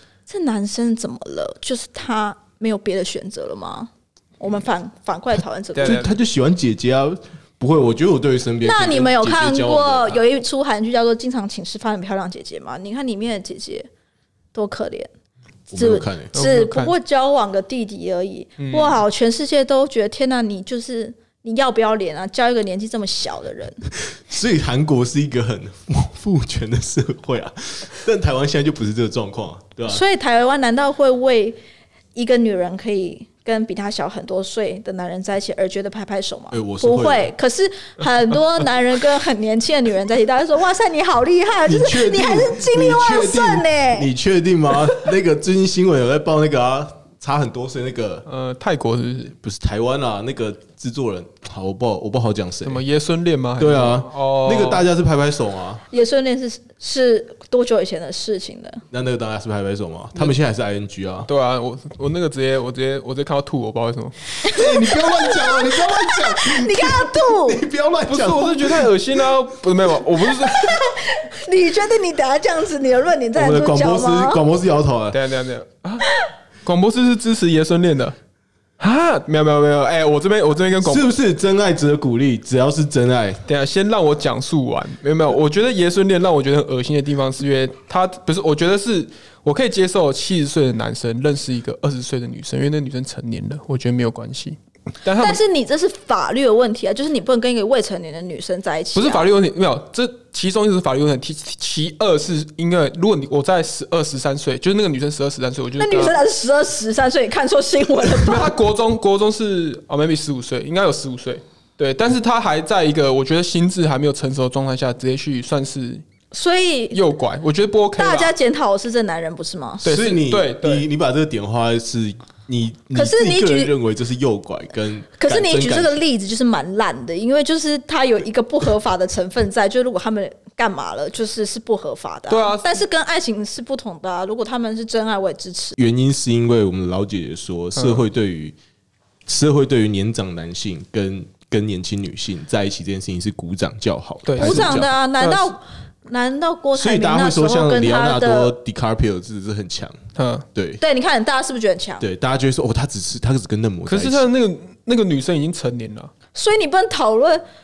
这男生怎么了？就是他没有别的选择了吗？我们反反过来讨论这对个。就他就喜欢姐姐啊。不会，我觉得我对于身边那你们有跟姐姐看交过往的啊有一出韩剧叫做《经常请吃饭的漂亮姐姐》吗？你看里面的姐姐多可怜，我没有看嗯欸我没有只不看过交往个弟弟而已。哇，全世界都觉得天哪、你就是你要不要脸啊？交一个年纪这么小的人，所以韩国是一个很父权的社会啊，但台湾现在就不是这个状况、啊，对吧、所以台湾难道会为一个女人可以跟比她小很多岁的男人在一起而觉得拍拍手吗？哎我是不会的会。可是很多男人跟很年轻的女人在一起，大家说：“哇塞，你好厉害！”就 你确是定？还是精力旺盛欸呢、你确定吗？那个最近新闻有在报那个啊，差很多岁那个呃，泰国是不是不是台湾啊，那个制作人，好，我不好，我不好讲谁什。么爷孙恋吗？还是对啊，哦，那个大家是拍拍手啊，野生恋是是多久以前的事情了？那那个大家是拍拍手吗？他们现在还是 ING 啊。对啊，我我那个直接我直接我直接看到吐，我不知道为什么，哎，你不要乱讲啊！你不要乱讲，你看他吐，你不要乱不是，讲。我是觉得太恶心了，啊不是没有，我不是说， 你确定你等下这样子，你哎的论点我在们的做广脚播师，吗？广播师摇头啊。等一下等一下等一下啊，广播室是支持爷孙恋的啊？没有没有没有，哎，我这边我这边跟广是不是真爱值得鼓励？只要是真爱，等一下，先让我讲述完。没有没有，我觉得爷孙恋让我觉得很恶心的地方是，因为他不是，我觉得是我可以接受七十岁的男生认识一个二十岁的女生，因为那女生成年了，我觉得没有关系。但他们但是你这是法律的问题啊，就是你不能跟一个未成年的女生在一起、啊不是法律问题，没有，这其中一个是法律问题，其其二是因为如果你我在十二十三岁，就是那个女生十二十三岁，我就那是女跟生她才是十二十三岁，你看错新闻了啊没有，吧？她国中国中是哦，maybe 十五岁，应该有十五岁。对，但是她还在一个我觉得心智还没有成熟的状态下，直接去算是 所以诱拐，我觉得不 OK 吧。大家检讨的是这男人不是吗？对所以是你对对你你把这个点花是你，可是你你自己个人举认为这是诱拐跟可感，是你举这个真感情例子就是蛮烂的，因为就是他有一个不合法的成分在，就如果他们干嘛了，就是是不合法的、对啊但是跟爱情是不同的啊。如果他们是真爱，我也支持。原因是因为我们老姐姐说，嗯社会对于、社会对于年长男性跟跟年轻女性在一起这件事情是鼓掌叫好，对拍手鼓是掌的叫好。啊，难对道难道郭所台以铭大家那会时说，候像跟里奥纳他的多 DiCaprio 是是很强，嗯，对对，你看大家是不是觉得很强？对，大家就会说哦，他只是他只跟嫩模在可一起，是他的那个那个女生已经成年了，所以你不能讨论